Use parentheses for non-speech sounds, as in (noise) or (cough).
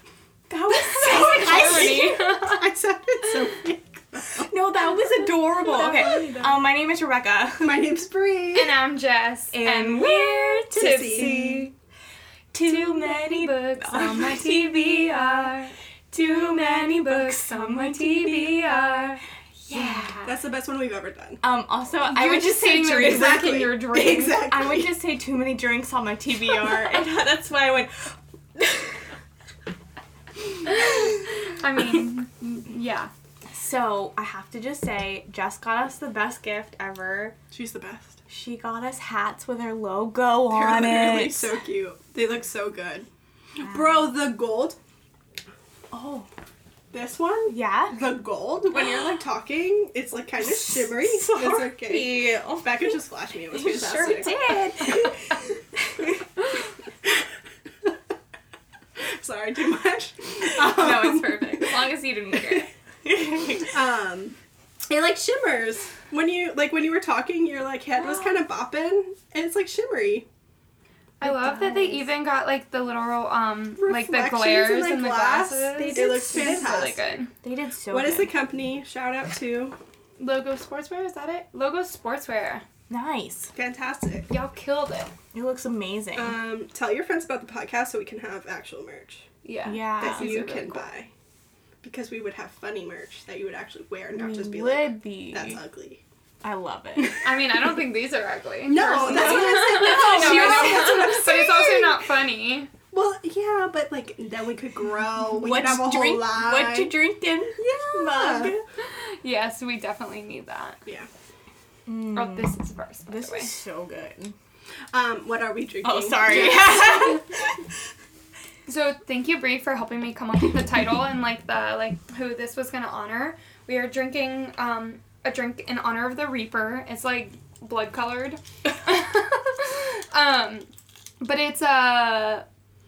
That (laughs) was so (laughs) I sounded so fake. much. no, that was adorable. Okay. Um, my name is Rebecca. My name's Bree. And I'm Jess. (laughs) And we're tipsy. tipsy. Too many books on (laughs) my TBR. Too many books on my TBR. Yeah. That's the best one we've ever done. Um, also, I You're would just say sitting there drinks. drinking your drink. Exactly. I would just say too many drinks on my (laughs) TBR, and that's why I went. (laughs) I (laughs) mean, yeah. So I have to just say, Jess got us the best gift ever. She's the best. She got us hats with her logo They're on literally it. so cute. They look so good. Bro, the gold. oh This one. yeah. The gold. When you're like talking, it's like kind of (laughs) shimmery. That's okay. Oh, Becca just flashed me. It (laughs) was You sure fantastic. did. (laughs) Sorry, too much. (laughs) No, Um, it's perfect. As long as you didn't care. um it like shimmers when you like when you were talking your like head was kind of bopping and it's like shimmery I love that they even got like the little um like the Reflections glares in the and the glass. glasses. They It did look is really fantastic. good. (laughs) they did so. What is good. the company shout out to Logo Sportswear is that it? Logo Sportswear. nice? fantastic Y'all killed it. It looks amazing. um tell your friends about the podcast so we can have actual merch Yeah. yeah. that these you are really can cool. buy because we would have funny merch that you would actually wear not We just be would like be. that's ugly I love it. I mean, I don't think these are (laughs) ugly. no personally. that's what i'm saying No, no, I know. that's what i'm saying (laughs) But it's also not funny. well yeah but like then we could grow (laughs) we could have a whole drink, line What you drinking? yeah Mug. Yes, we definitely need that. yeah Mm. Oh, this is first. By Mm, This the way. is so good. um what are we drinking Oh, sorry. (laughs) (laughs) So thank you, Bree, for helping me come up with the title and like the like who this was gonna honor. We are drinking um a drink in honor of the Reaper. It's like blood colored. (laughs) um, but it's a